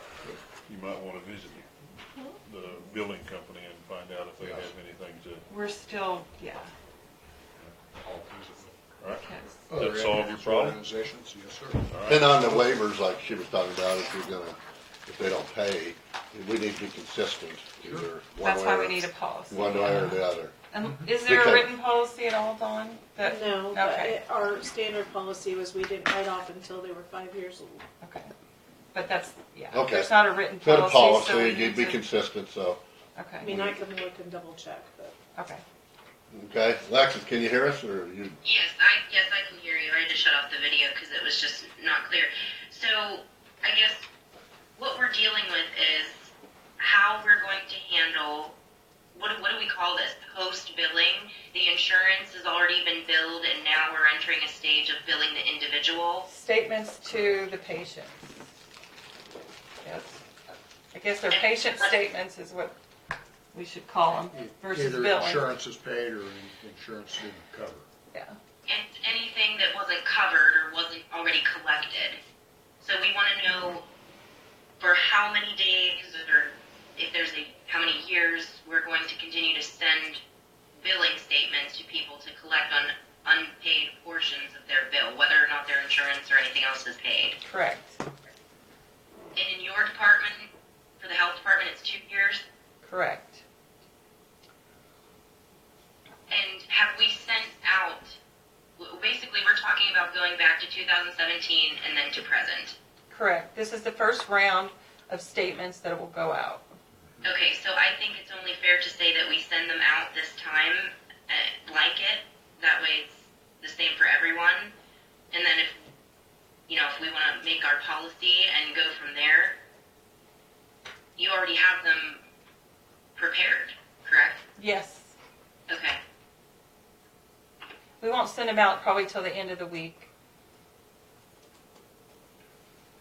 You might wanna visit the building company and find out if they have anything to, we're still, yeah, alright? yes. Oh, That Other solve your ambulance problem? Organizations, yes, sir. And on the waivers, like she was talking about, if you're gonna, if they don't pay, we need to be consistent either one That's why way we or, need a policy. one way or the other. And is there a Because- written policy at all, Dawn? that- No, but Okay, it- our standard policy was we didn't write off until they were five years old. okay. But that's, yeah, Okay. there's not a written Set a policy, so we policy, need you'd be to. consistent, so, I Okay, mean, I can look and double check, but okay. okay? Alexis, can you hear us, or you, Yes, I yes I can hear you. I had to shut off the video because it was just not clear. So I guess what we're dealing with is how we're going to handle what do- what do we call this post billing? The insurance has already been billed, and now we're entering a stage of billing the individual. Statements to the patient. Yes, I guess they're patient statements is what we should call them versus Either billing. insurance is paid or in- insurance didn't cover. Yeah, and anything that wasn't covered or wasn't already collected. So we want to know for how many days or if there's a, how many years we're going to continue to send billing statements to people to collect on unpaid portions of their bill, whether or not their insurance or anything else is paid. correct, And in your department, for the health department, it's two years. correct. And have we sent out, w- basically, we're talking about going back to 2017 and then to present. Correct. This is the first round of statements that will go out. Okay, so I think it's only fair to say that we send them out this time, uh, blanket. That way it's the same for everyone. And then if, you know, if we want to make our policy and go from there, you already have them prepared, correct? Yes, Okay. we won't send them out probably till the end of the week.